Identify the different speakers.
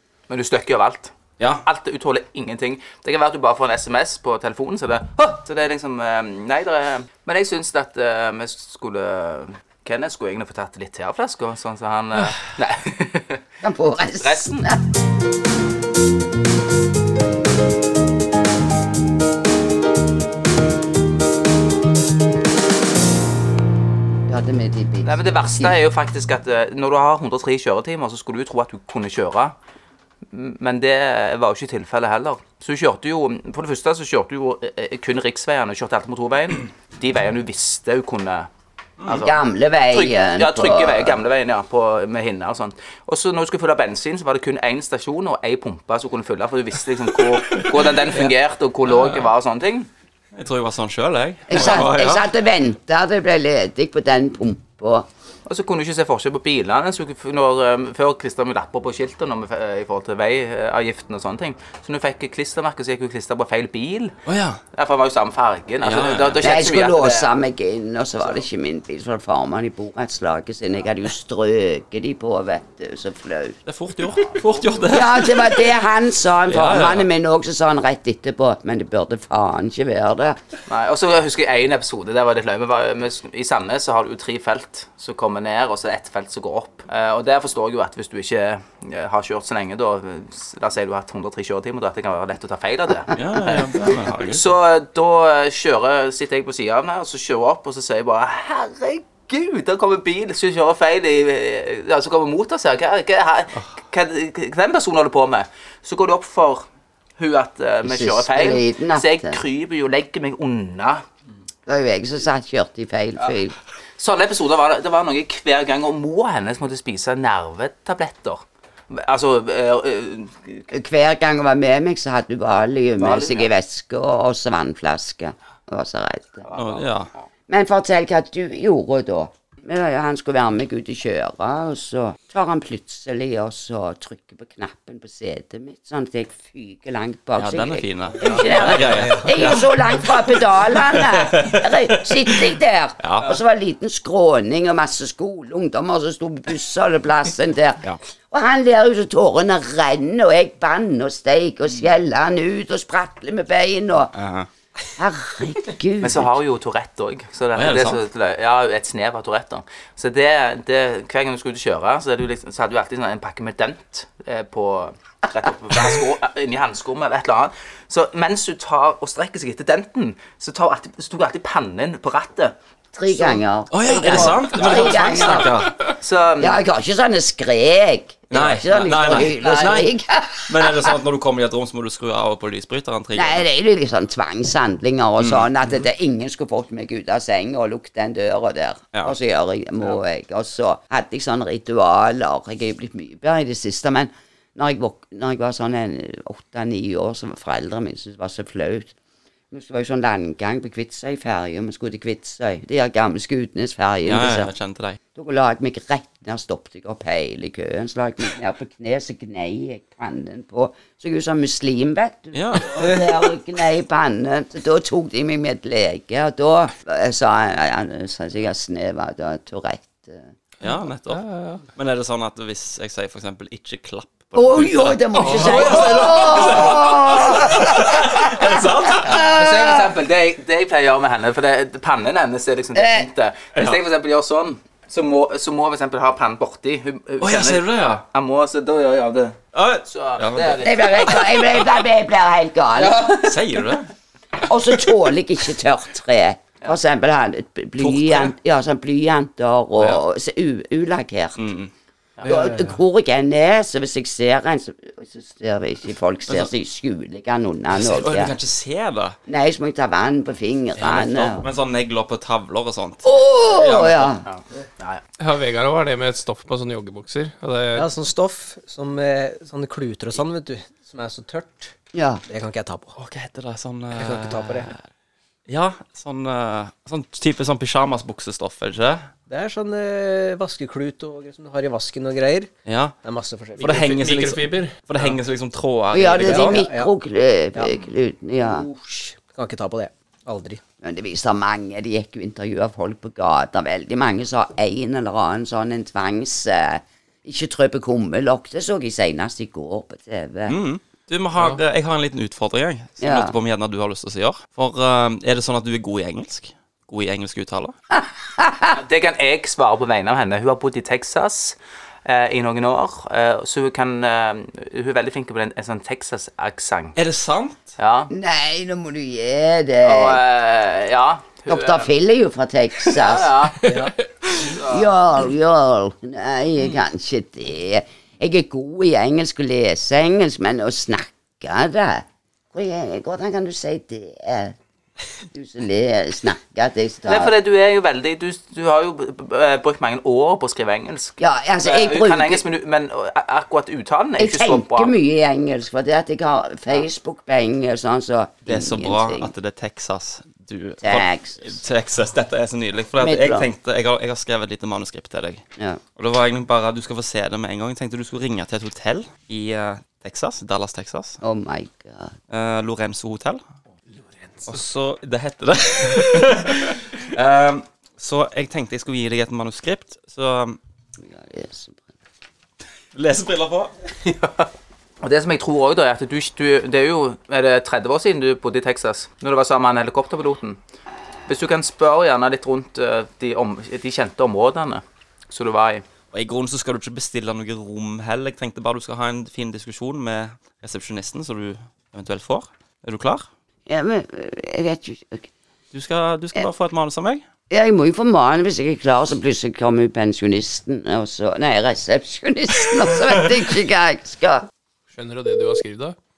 Speaker 1: Men du støkker jo av alt.
Speaker 2: Ja.
Speaker 1: Alt du tåler ingenting. Det kan være at du bare får en SMS på telefonen, så det Hå! Så det er liksom eh, Nei, det er Men jeg syns at eh, vi skulle Kenneth skulle egentlig få tatt litt til av flaska, sånn som han eh, Nei.
Speaker 3: Han får resten.
Speaker 1: Resten.
Speaker 3: Ja, det med de
Speaker 1: Nei, men Det verste er jo faktisk at eh, når du har 103 kjøretimer, så skulle du jo tro at du kunne kjøre. Men det var jo ikke tilfellet heller. Så hun kjørte jo For det første så kjørte hun jo eh, kun riksveiene, hun kjørte alltid motorveien. De veiene hun visste hun kunne altså,
Speaker 3: Gamleveien
Speaker 1: Trygg, ja, trygge
Speaker 3: eh, på-
Speaker 1: veier. Gamleveien, ja. På, med hinner og sånt. Og så når hun skulle fylle bensin, så var det kun én stasjon og én pumpe som hun kunne fylle, for hun visste liksom hvor, hvordan den fungerte, og hvor lav det var og sånne ting.
Speaker 2: Jeg tror jeg var sånn sjøl, jeg.
Speaker 3: Jeg satt,
Speaker 2: Ja,
Speaker 3: jeg
Speaker 2: ja.
Speaker 3: satt og venta det ble ledig på den pumpa.
Speaker 1: Og så kunne hun ikke se forskjell på bilene. Så hun- når, um, før klistra vi lapper på skiltet når vi, eh, i forhold til veiavgiften og sånne ting. Så når hun fikk klistremerke, så gikk hun klistra på feil bil.
Speaker 2: Å ja.
Speaker 1: Ja, for han var jo samme fargen. Altså,
Speaker 2: Ja, ja.
Speaker 1: Da, da skjedde
Speaker 3: Jeg
Speaker 1: så mye
Speaker 3: skulle
Speaker 1: at det-
Speaker 3: låse meg inn, og så var det ikke min bil. Så var det farmannen i borettslaget sin. Jeg hadde jo strøket de på, vet du. Så flaut.
Speaker 2: Det er fort gjort. Fort gjort, det.
Speaker 3: Ja, det var det han sa. Han
Speaker 2: Ja, ja.
Speaker 3: Formannen min òg, så sa han rett etterpå. Men det burde faen ikke være det.
Speaker 1: Nei, og så husker jeg en episode, der var det litt løye. Vi var- vi- I Sandnes så har du jo tre felt som kommer ned, og så ett felt som går opp. Eh, og der forstår jeg jo at hvis du ikke eh, har kjørt så lenge, da, s- la oss si du har hatt 103 kjøretimer, da at det kan være lett å ta feil av det.
Speaker 2: Ja, ja, ja. det er herregud.
Speaker 1: Så eh, da eh, kjører, sitter jeg på siden av den her, og så kjører jeg opp, og så sier jeg bare, herregud, der kommer bil, så kjører feil i, ja, så kommer mot oss her, hva, hva, hva, hva, hva den personen holder på med? Så går det opp for hun at eh, vi
Speaker 3: Siste
Speaker 1: kjører feil,
Speaker 3: liten at-
Speaker 1: så jeg kryper jo og legger meg unna.
Speaker 3: Det var jo jeg som satt kjørte i feil fil.
Speaker 1: Sånne episoder var det, det var noe hver gang, og mor hennes måtte spise nervetabletter. Altså, eh, eh,
Speaker 3: Hver gang hun var med meg, så hadde hun valium med
Speaker 1: Valium,
Speaker 3: seg
Speaker 1: ja.
Speaker 3: i veske og også vannflaske. Jeg var så redd.
Speaker 2: Å, ja.
Speaker 3: Men fortell hva du gjorde da. Ja, Han skulle være med meg ut og kjøre, og så tar han plutselig og så trykker på knappen på setet mitt, sånn at jeg fyker langt bak.
Speaker 2: ja,
Speaker 3: Så jeg-
Speaker 2: den er fin.
Speaker 3: Jeg er jo ikke der.
Speaker 2: Ja, ja.
Speaker 3: Jeg er jo så langt fra pedalene. Her sitter jeg der.
Speaker 2: Ja.
Speaker 3: Og så var det en liten skråning og masse skoleungdommer som sto på bussholdeplassen der.
Speaker 2: Ja.
Speaker 3: Og han der ute, tårene renner, og jeg banner og steik og skjeller han ut og spratler med beina.
Speaker 2: Ja.
Speaker 3: Herregud.
Speaker 1: Men så har hun jo Tourette òg.
Speaker 2: Ja, er det sant?
Speaker 1: Ja, et snev av Tourette. da. Så det, det, hver gang du skulle ut og kjøre, så, er det jo liksom, så hadde du alltid sånn en pakke med dent eh, på Rett oppe på hansko, inni hanskerommet eller et eller annet. Så mens hun tar og strekker seg etter denten, så tar hun alltid, sto hun alltid pannen på rattet.
Speaker 3: Tre ganger.
Speaker 2: Å, ja, er det sant? Men
Speaker 3: Tre
Speaker 2: det var
Speaker 3: ganger.
Speaker 2: tvangstanker.
Speaker 1: Så
Speaker 3: Ja, jeg har ikke sånne skrek. Jeg har
Speaker 2: Nei,
Speaker 3: ikke sånn
Speaker 2: nei,
Speaker 3: sånne
Speaker 2: nei,
Speaker 3: hylerskrek.
Speaker 2: Men er det sånn at når du kommer i et rom, så må du skru av og på lysbryteren tre
Speaker 3: Nei,
Speaker 2: ganger?
Speaker 3: det er jo litt sånn tvangshandlinger
Speaker 2: Mm.
Speaker 3: og sånn, at det, ingen skulle fått meg ut av senga og lukket den døra der.
Speaker 2: Ja.
Speaker 3: Og så gjør jeg, må jeg. Og så hadde jeg sånne ritualer. Jeg er jo blitt mye bedre i det siste, men når jeg, våk- når jeg var sånn en åtte-ni år, så var foreldrene mine syntes det var så flaut. Men Det var jo sånn landgang på Kvitsøyferja, vi skulle til Kvitsøy. De der gamle Skudenesferjene.
Speaker 2: Ja, ja,
Speaker 3: disse.
Speaker 2: jeg kjente deg.
Speaker 3: Da la jeg meg rett ned, stoppet jeg opp hele køen. Så la jeg meg ned på kne, så gnei jeg pannen på. Så jeg er jo sånn muslim, vet du.
Speaker 2: Ja.
Speaker 3: Og der og gnei pannen. Så da tok de meg med til lege, og da eh, sa han ja, han sa jeg har snev av da, Tourette. eh.
Speaker 2: Ja, nettopp. Men er det sånn at hvis jeg sier for eksempel 'ikke klapp' på
Speaker 3: Å jo, det må jeg ikke si!
Speaker 1: Hvis jeg for eksempel, det, jeg- det jeg pleier å gjøre med henne, for det, pannen hennes er liksom det punktet. Hvis jeg for eksempel gjør sånn, så må, så må jeg for eksempel ha pannen borti. Hun, hun
Speaker 2: Å ja,
Speaker 1: kjenner-
Speaker 2: ser du det, ja?
Speaker 1: Jeg må, så da gjør jeg det.
Speaker 2: Å,
Speaker 1: Så,
Speaker 2: men
Speaker 1: det er det.
Speaker 3: Jeg blir helt gal. Jeg blir- jeg blir- jeg blir helt gal.
Speaker 2: Sier du det?
Speaker 3: Og så tåler jeg ikke tørt tre. For eksempel han, b- blyant, ja, sånn blyanter og og så u- ulakkert. Og- og Hvor jeg enn er, så hvis jeg ser en, så, så ser vi ikke folk ser, så jeg skjuler jeg han unna
Speaker 2: Å, du kan
Speaker 3: noe.
Speaker 2: ikke se det?
Speaker 3: Nei, så må jeg ta vann på fingrene.
Speaker 2: Men sånn negler på tavler og sånt.
Speaker 3: Å, ja.
Speaker 4: Ja, Vegard var det med et stoff på sånne joggebukser. Og det,
Speaker 5: Ja, sånn stoff, som, eh, sånne kluter og sånn, vet du, som er så tørt,
Speaker 3: ja.
Speaker 5: det kan ikke jeg ta på.
Speaker 2: Å, hva heter det? Sånn
Speaker 5: Jeg kan ikke ta på det.
Speaker 2: Ja, sånn, eh, sånn type sånn pysjamasbuksestoff, er det ikke det?
Speaker 5: Det er sånn eh, vaskeklut og, som du har i vasken og greier.
Speaker 2: Ja.
Speaker 5: Det er masse forskjellig.
Speaker 2: For det henger så liksom,
Speaker 4: mikrofiber.
Speaker 2: for det henger så liksom tråder
Speaker 3: Ja, det
Speaker 5: Ja,
Speaker 2: liksom.
Speaker 3: er de
Speaker 5: ja, ja.
Speaker 3: mikroklutene, ja.
Speaker 5: Osj, Kan ikke ta på det. Aldri.
Speaker 3: Men det viser mange, de gikk jo og intervjuet folk på gata, veldig mange sa en eller annen sånn en tvangs... eh, Ikke trø på kummelokk, det så jeg senest i går på TV.
Speaker 2: Mm. Du, vi har, Jeg har en liten utfordring, jeg. Som jeg
Speaker 3: Ja.
Speaker 2: lurte på om gjerne du har lyst til å si gjør. For eh, er det sånn at du er god i engelsk? God i engelsk uttale?
Speaker 1: Det kan jeg svare på vegne av henne. Hun har bodd i Texas eh, i noen år, eh, så hun, kan, eh, hun er veldig flink på den, en sånn Texas-aksent.
Speaker 2: Er det sant?
Speaker 1: Ja.
Speaker 3: Nei, nå må du gi det.
Speaker 1: Og, eh, ja. Hun,
Speaker 3: Dr. Phil er jo fra Texas.
Speaker 1: ja.
Speaker 3: Jarl, jarl. Nei, kanskje det. Jeg er god i engelsk og leser engelsk, men å snakke det Hvor er- Hvordan kan du si det? Du som le- snakker at jeg
Speaker 1: Nei, for
Speaker 3: snakker
Speaker 1: det, du er jo veldig Du, du har jo eh, brukt mange år på å skrive engelsk.
Speaker 3: Ja, altså, jeg
Speaker 1: Eh,
Speaker 3: bruker-
Speaker 1: kan engelsk, men, du- men eh, akkurat uttalen er
Speaker 3: Jeg
Speaker 1: ikke så bra.
Speaker 3: tenker mye i engelsk, for det at jeg har Facebook på engelsk sånn, så
Speaker 2: Det er så bra
Speaker 3: ingenting.
Speaker 2: at det er Texas. Du,
Speaker 3: Texas.
Speaker 2: Texas. Dette er så nydelig. For at jeg
Speaker 3: Midtland.
Speaker 2: tenkte jeg har, jeg har skrevet et lite manuskript til deg.
Speaker 3: Ja.
Speaker 2: Og det var egentlig bare Du skal få se det med en gang. Jeg tenkte du skulle ringe til et hotell i eh, Texas. Dallas, Texas.
Speaker 3: Oh my god.
Speaker 2: Eh, Lorenzo Hotel. Og så Det heter det. Eh, så jeg tenkte jeg skulle gi deg et manuskript. Så um,
Speaker 3: Ja, det er så bra.
Speaker 2: lesebriller på.
Speaker 1: Og det som jeg tror også da, er at du, du Det er jo er det 30 år siden du bodde i Texas, når du var sammen med han helikopterpiloten. Hvis du kan spørre gjerne litt rundt eh, de, om, de kjente områdene som du var i.
Speaker 2: Og I grunnen så skal du ikke bestille noe rom heller. Jeg tenkte bare du skal ha en fin diskusjon med resepsjonisten, som du eventuelt får. Er du klar?
Speaker 3: Ja, men jeg vet jo ikke
Speaker 2: Du skal, du skal bare få et manus av meg.
Speaker 3: Ja, jeg må jo få malen hvis jeg ikke klarer, så plutselig kommer jo pensjonisten, og så Nei, resepsjonisten, og så vet jeg ikke hva jeg skal.
Speaker 4: Skjønner du det du har skrevet, da?